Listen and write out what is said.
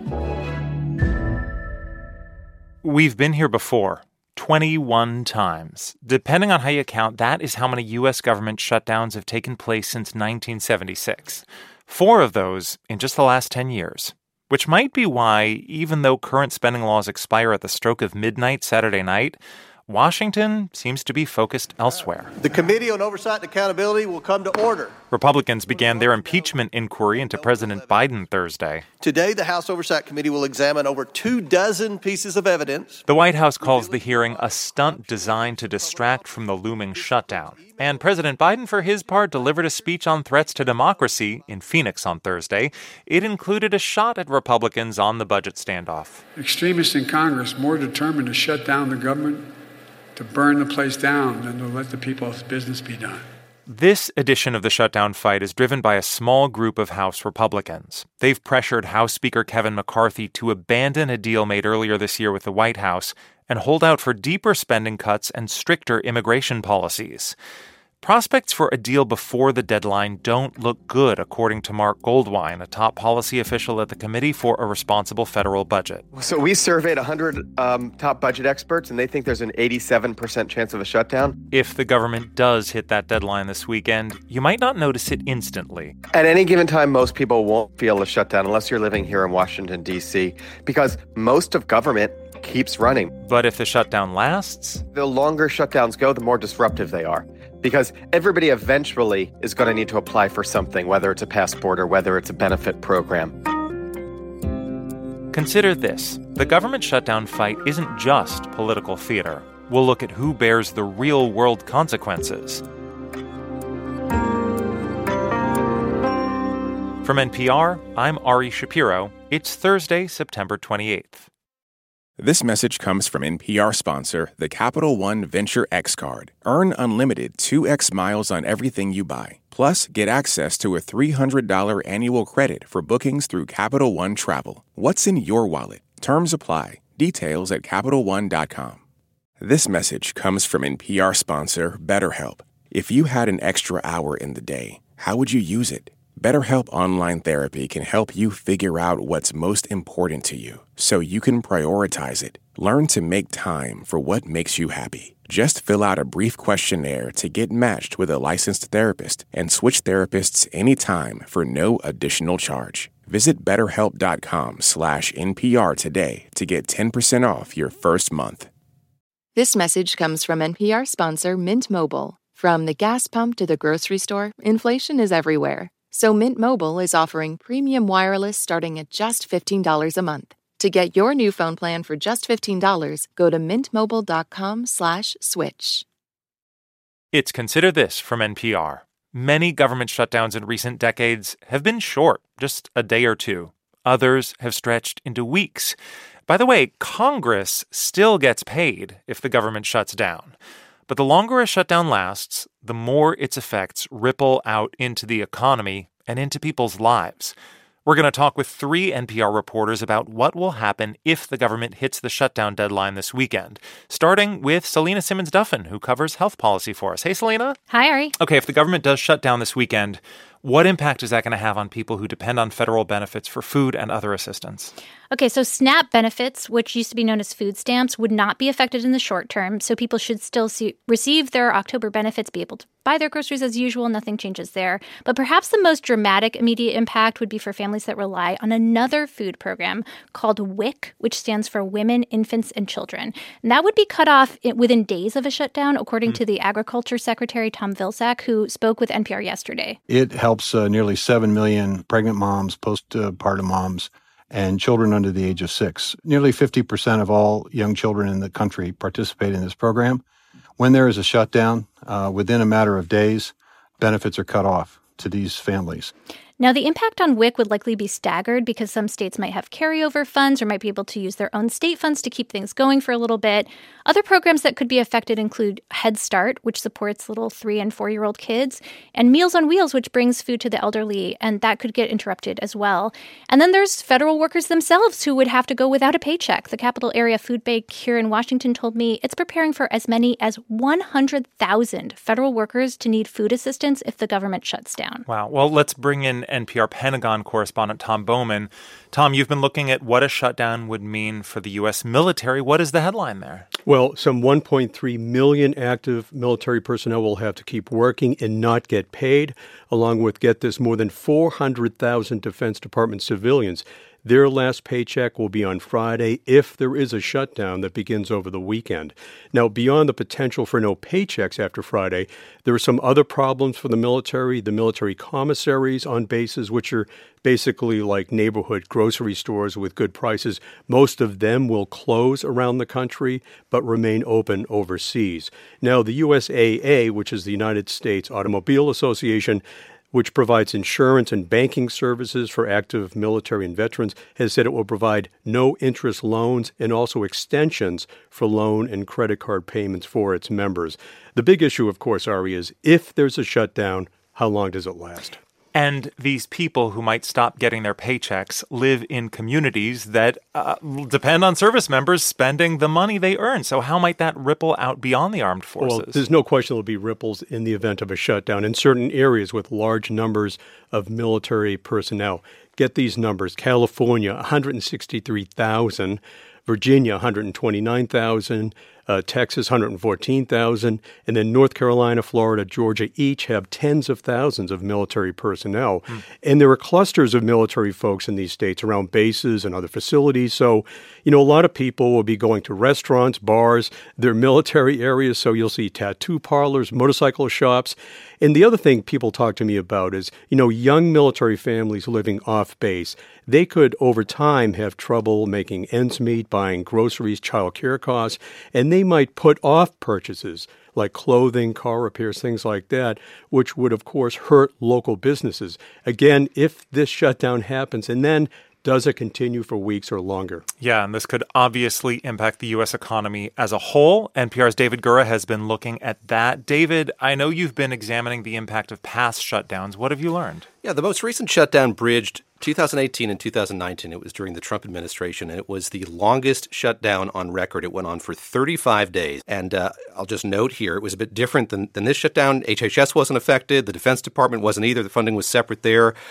We've been here before 21 times. Depending on how you count, that is how many U.S. government shutdowns have taken place since 1976. Four of those in just the last 10 years. Which might be why, even though current spending laws expire at the stroke of midnight Saturday night, Washington seems to be focused elsewhere. The Committee on Oversight and Accountability will come to order. Republicans began their impeachment inquiry into President Biden Thursday. Today, the House Oversight Committee will examine over two dozen pieces of evidence. The White House calls the hearing a stunt designed to distract from the looming shutdown. And President Biden, for his part, delivered a speech on threats to democracy in Phoenix on Thursday. It included a shot at Republicans on the budget standoff. Extremists in Congress more determined to shut down the government to burn the place down than to let the people's business be done. This edition of the shutdown fight is driven by a small group of House Republicans. They've pressured House Speaker Kevin McCarthy to abandon a deal made earlier this year with the White House and hold out for deeper spending cuts and stricter immigration policies. Prospects for a deal before the deadline don't look good, according to Marc Goldwein, a top policy official at the Committee for a Responsible Federal Budget. So we surveyed 100 um, top budget experts, and they think there's an 87% chance of a shutdown. If the government does hit that deadline this weekend, you might not notice it instantly. At any given time, most people won't feel a shutdown unless you're living here in Washington, D.C., because most of government keeps running. But if the shutdown lasts? The longer shutdowns go, the more disruptive they are because everybody eventually is going to need to apply for something, whether it's a passport or whether it's a benefit program. Consider this the government shutdown fight isn't just political theater. We'll look at who bears the real world consequences. From NPR, I'm Ari Shapiro. It's Thursday, September 28th. This message comes from NPR sponsor, the Capital One Venture X Card. Earn unlimited 2x miles on everything you buy. Plus, get access to a $300 annual credit for bookings through Capital One Travel. What's in your wallet? Terms apply. Details at CapitalOne.com. This message comes from NPR sponsor, BetterHelp. If you had an extra hour in the day, how would you use it? BetterHelp Online Therapy can help you figure out what's most important to you so you can prioritize it. Learn to make time for what makes you happy. Just fill out a brief questionnaire to get matched with a licensed therapist and switch therapists anytime for no additional charge. Visit betterhelp.com slash NPR today to get 10% off your first month. This message comes from NPR sponsor Mint Mobile. From the gas pump to the grocery store, inflation is everywhere. So Mint Mobile is offering premium wireless starting at just $15 a month. To get your new phone plan for just $15, go to mintmobile.com slash switch. It's Consider This from NPR. Many government shutdowns in recent decades have been short, just a day or two. Others have stretched into weeks. By the way, Congress still gets paid if the government shuts down. But the longer a shutdown lasts, the more its effects ripple out into the economy and into people's lives. We're going to talk with three NPR reporters about what will happen if the government hits the shutdown deadline this weekend, starting with Selena Simmons Duffin, who covers health policy for us. Hey, Selena. Hi, Ari. Okay, if the government does shut down this weekend, what impact is that going to have on people who depend on federal benefits for food and other assistance? Okay, so SNAP benefits, which used to be known as food stamps, would not be affected in the short term. So people should still see, receive their October benefits, be able to buy their groceries as usual. Nothing changes there. But perhaps the most dramatic immediate impact would be for families that rely on another food program called WIC, which stands for Women, Infants, and Children. And that would be cut off within days of a shutdown, according mm. to the Agriculture Secretary Tom Vilsack, who spoke with NPR yesterday. It helps uh, nearly 7 million pregnant moms, postpartum moms and children under the age of six. Nearly 50% of all young children in the country participate in this program. When there is a shutdown, uh, within a matter of days, benefits are cut off to these families. Now, the impact on WIC would likely be staggered because some states might have carryover funds or might be able to use their own state funds to keep things going for a little bit. Other programs that could be affected include Head Start, which supports little three and four year old kids, and Meals on Wheels, which brings food to the elderly, and that could get interrupted as well. And then there's federal workers themselves who would have to go without a paycheck. The Capital Area Food Bank here in Washington told me it's preparing for as many as 100,000 federal workers to need food assistance if the government shuts down. Wow. Well, let's bring in NPR Pentagon correspondent Tom Bowman. Tom, you've been looking at what a shutdown would mean for the U.S. military. What is the headline there? Well, some 1.3 million active military personnel will have to keep working and not get paid, along with, get this, more than 400,000 Defense Department civilians. Their last paycheck will be on Friday if there is a shutdown that begins over the weekend. Now, beyond the potential for no paychecks after Friday, there are some other problems for the military. The military commissaries on bases, which are basically like neighborhood grocery stores with good prices, most of them will close around the country but remain open overseas. Now, the USAA, which is the United States Automobile Association, which provides insurance and banking services for active military and veterans, has said it will provide no interest loans and also extensions for loan and credit card payments for its members. The big issue, of course, Ari, is if there's a shutdown, how long does it last? And these people who might stop getting their paychecks live in communities that uh, depend on service members spending the money they earn. So, how might that ripple out beyond the armed forces? Well, there's no question there'll be ripples in the event of a shutdown in certain areas with large numbers of military personnel. Get these numbers California, 163,000, Virginia, 129,000 uh, Texas 114,000, and then North Carolina, Florida, Georgia each have tens of thousands of military personnel. Mm. And there are clusters of military folks in these states around bases and other facilities. So, you know, a lot of people will be going to restaurants, bars, their military areas. So you'll see tattoo parlors, motorcycle shops. And the other thing people talk to me about is, you know, young military families living off base. They could, over time, have trouble making ends meet, buying groceries, child care costs, and they might put off purchases like clothing, car repairs, things like that, which would, of course, hurt local businesses. Again, if this shutdown happens and then does it continue for weeks or longer? Yeah, and this could obviously impact the U.S. economy as a whole. NPR's David Gura has been looking at that. David, I know you've been examining the impact of past shutdowns. What have you learned? Yeah, the most recent shutdown bridged 2018 and 2019. It was during the Trump administration, and it was the longest shutdown on record. It went on for 35 days. And uh, I'll just note here, it was a bit different than, than this shutdown. HHS wasn't affected, the Defense Department wasn't either. The funding was separate there.